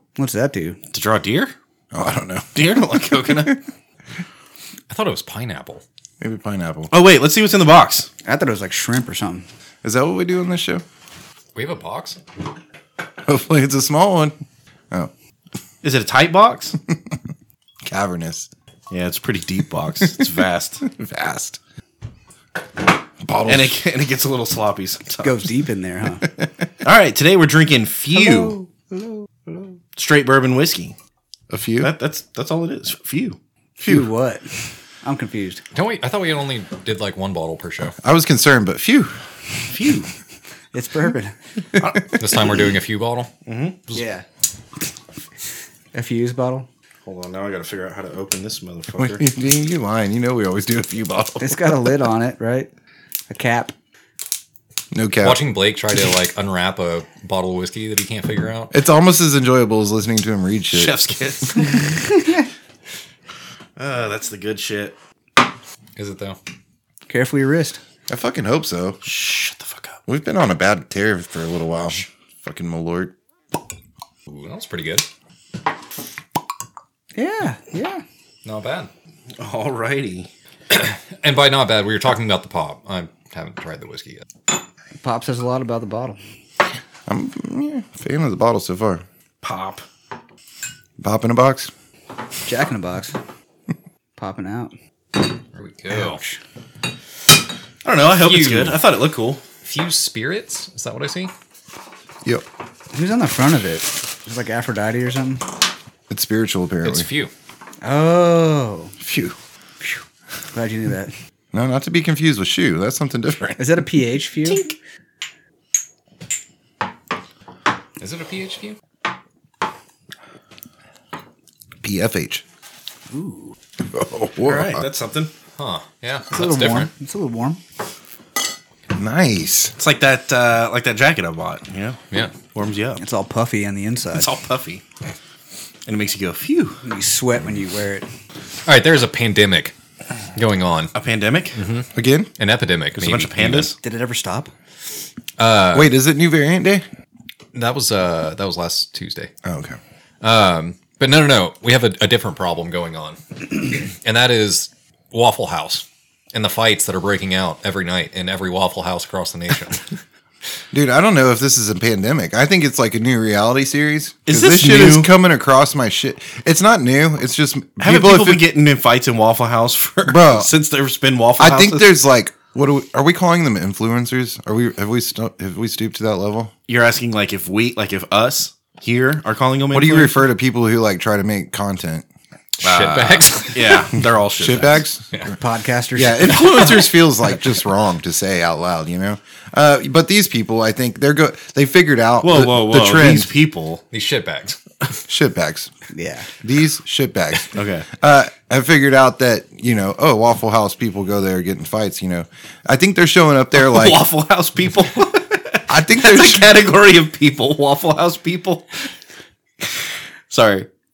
What's that do? to draw deer Oh, I don't know. deer don't like coconut I thought it was pineapple. Maybe pineapple. oh wait let's see what's in the box I thought it was like shrimp or something. Is that what we do on this show? We have a box? Hopefully, it's a small one. Oh, Is it a tight box? cavernous. yeah, it's a pretty deep box. It's vast, Fast. Bottles. and it and it gets a little sloppy sometimes. Goes deep in there, huh? All right, today we're drinking few straight bourbon whiskey. a few. That, that's that's all it is. Few. Phew, what? I'm confused. Don't we? I thought we only did like one bottle per show. I was concerned, but phew. Few. It's bourbon. This time we're doing a few bottle. yeah. A fuse bottle. Hold on, now I got to figure out how to open this motherfucker. You're lying. You know we always do a few bottles. It's got a lid on it, right? A cap. No cap. Watching Blake try to like unwrap a bottle of whiskey that he can't figure out. It's almost as enjoyable as listening to him read shit. Chef's kiss. Oh, that's the good shit. Is it though? Careful your wrist. I fucking hope so. Shut the fuck up. We've been on a bad tear for a little while. Fucking Malort. Ooh, that was pretty good. Yeah, yeah. Not bad. Alrighty. And by not bad, we were talking about the pop. I haven't tried the whiskey yet. Pop says a lot about the bottle. I'm yeah, fan of the bottle so far. Pop. Pop in a box. Jack in a box. Popping out. There we go. I don't know. I hope it's You. good. I thought it looked cool. Fused spirits. Is that what I see? Yep. Who's on the front of it? It's like Aphrodite or something. It's spiritual apparently. It's few. Oh, Phew. glad you knew that. No, not to be confused with shoe. That's something different. Is that a pH view? Is it a pH few? PFH. Ooh. Oh, All right, that's something. Huh. Yeah. That's, It's a little different. warm. It's a little warm. nice. It's like that, uh, like that jacket I bought. You know, Yeah. warms you up. It's all puffy on the inside. It's all puffy, and it makes you go, "Phew!" you sweat when you wear it. All right. There's a pandemic going on. A pandemic. Again? An epidemic. There's a bunch of pandas. Did it ever stop? Uh, Wait, is it new variant day? That was uh that was last Tuesday. Oh, okay. But no, no, no. We have a, a different problem going on, and that is Waffle House and the fights that are breaking out every night in every Waffle House across the nation. Dude, I don't know if this is a pandemic. I think it's like a new reality series. 'Cause Is this shit is new? coming across my shit. It's not new. It's just Haven't people, if been it- getting in fights in Waffle House for Bro. since there's been Waffle I Houses? think there's like what are we, are we calling them influencers? Are we have we stu- have we stooped to that level? You're asking like if we, like if us here are calling them. What do you refer to people who like try to make content? Shitbags. Yeah, they're all shit. bags. Shitbags? Podcasters. Yeah, influencers feels like just wrong to say out loud, you know. Uh, but these people, I think they're go they figured out Whoa, the, whoa, whoa! the trend. These people. These shitbags. shitbags. Yeah. These shitbags. Okay. uh, I figured out that you know, oh, Waffle House people go there getting fights. You know, I think they're showing up there like Waffle House people. I think they're. That's a category of people. Waffle House people. Sorry.